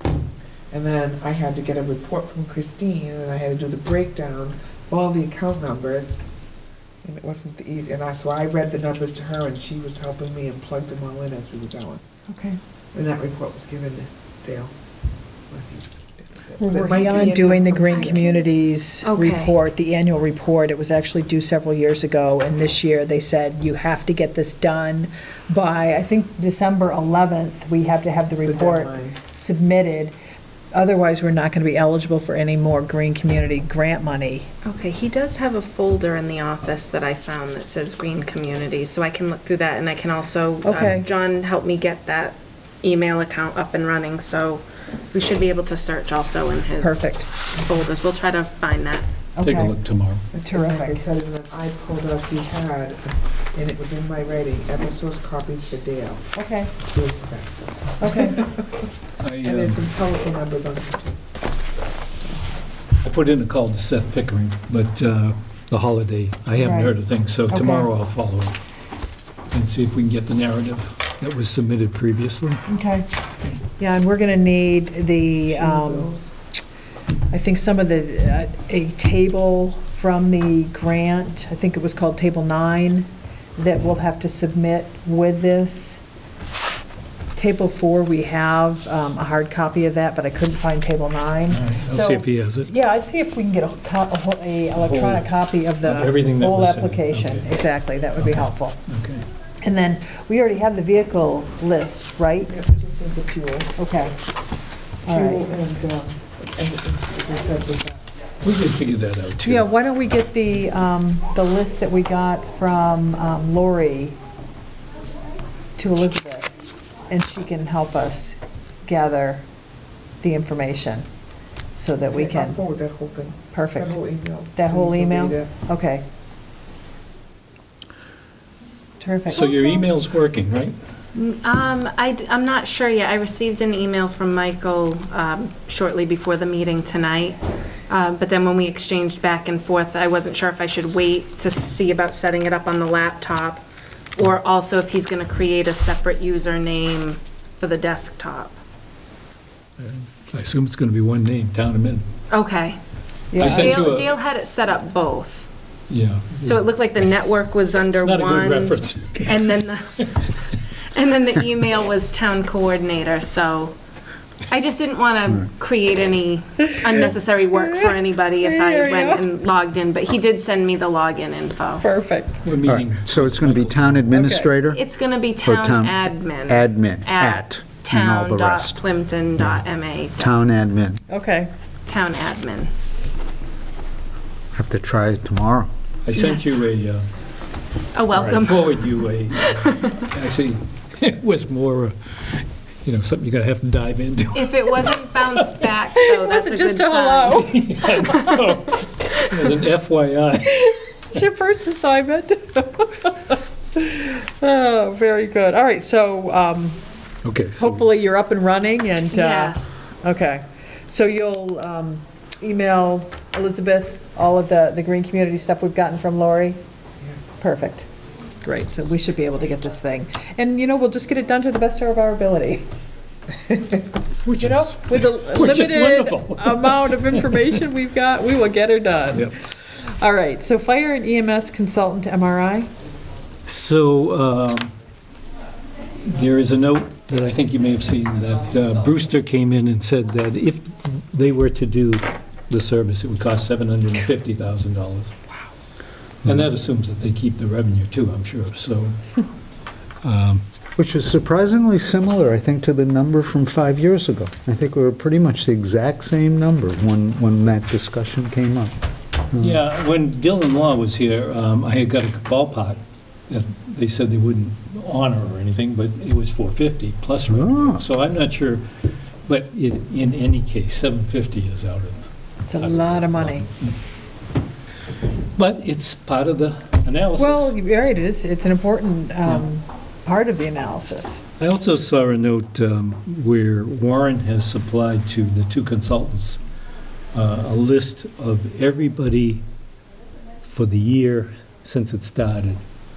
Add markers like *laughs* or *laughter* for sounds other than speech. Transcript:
And then I had to get a report from Christine, and I had to do the breakdown of all the account numbers. And it wasn't the, ea- and I, so I read the numbers to her, and she was helping me and plugged them all in as we were going. Okay. And that report was given to Dale. We're But it might working be on in doing the this- Green Communities Okay. report, the annual report. It was actually due several years ago, and this year they said, you have to get this done by, I think, December 11th. We have to have the It's the report deadline. submitted. Otherwise, we're not going to be eligible for any more Green Community grant money. Okay, he does have a folder in the office that I found that says Green Community, so I can look through that, and I can also, uh, Okay. John helped me get that email account up and running, so we should be able to search also in his Perfect. folders. We'll try to find that. Take a Okay. look tomorrow. It's like I Terrific. said, and then I pulled up the had, and it was in my writing, Eversource copies for Dale. Okay, It was the best. okay. I And there's uh, some telephone numbers on it. I put in a call to Seth Pickering, but uh, the holiday, I haven't Right. heard a thing, so Okay. tomorrow I'll follow up and see if we can get the narrative that was submitted previously. Okay. *laughs* Yeah, and we're going to need the, um, I think some of the, uh, a table from the grant, I think it was called Table 9, that we'll have to submit with this. Table 4, we have um, a hard copy of that, but I couldn't find Table 9. All right, I'll So- see if he has it. Yeah, I'd see if we can get a co- a whole- a electronic copy of the Of everything that whole was sent, application. okay. Exactly, that would be Okay. helpful. Okay. And then, we already have the vehicle list, right? Yeah, we just need the fuel. Okay. All Fuel right. and, um, and they said with that. We can figure that out, too. Yeah, why don't we get the, um, the list that we got from um, Lori to Elizabeth, and she can help us gather the information so that we I'll can, forward that whole thing, that perfect. whole email. That so whole you can email? read it. Okay. Terrific. So your email's working, right? Um, I, am not sure yet. I received an email from Michael, um, shortly before the meeting tonight. Uh, but then when we exchanged back and forth, I wasn't sure if I should wait to see about setting it up on the laptop or also if he's gonna create a separate username for the desktop. I assume it's going to be one name, Town admin. Okay. I Yeah, sent you Dale, a- Dale had it set up both. Yeah. So it looked like the network was under one. It's not a good reference. And then, the and then the email was town coordinator, so I just didn't want to create any unnecessary work for anybody if I went and logged in, but he did send me the login info. Perfect. We're All right, meeting. so it's going to be town administrator, It's going to be Or town town admin. admin, at, and all the rest. Town.plimpton.ma, Town admin. Okay. town admin. Have to try it tomorrow. I sent you a, uh, Oh, I welcome. forward you *laughs* a, actually, *laughs* it was more, uh, you know, something you're going to have to dive into. If it wasn't bounced back, though, that's a good sign. As an FYI. It's your first assignment. *laughs* Oh, very good. All right, so, um, Okay. so- hopefully you're up and running and, uh, Yes. Okay, so you'll um, email Elizabeth all of the, the green community stuff we've gotten from Lori? Perfect, great, so we should be able to get this thing. And, you know, we'll just get it done to the best of our ability, Which you know? is, With the *laughs* Which is limited wonderful. *laughs* amount of information we've got, we will get her done. Yep. All right, so fire and EMS consultant to MRI? So um, there is a note that I think you may have seen, that uh, Brewster came in and said that if they were to do the service, it would cost $750,000. Wow. And that assumes that they keep the revenue too, I'm sure, so. um, Which is surprisingly similar, I think, to the number from five years ago. I think we were pretty much the exact same number when, when that discussion came up. Yeah, when Dylan Law was here, um, I had got a ballpark, that they said they wouldn't honor or anything, but it was 450 plus revenue. Ah. So I'm not sure, but it- in any case, 750 is out of, It's a lot of money. but it's part of the Well, analysis. you're right, it is, it's an important um, part of the analysis. I also saw a note um, where Warren has supplied to the two consultants uh, a list of everybody for the year since it started,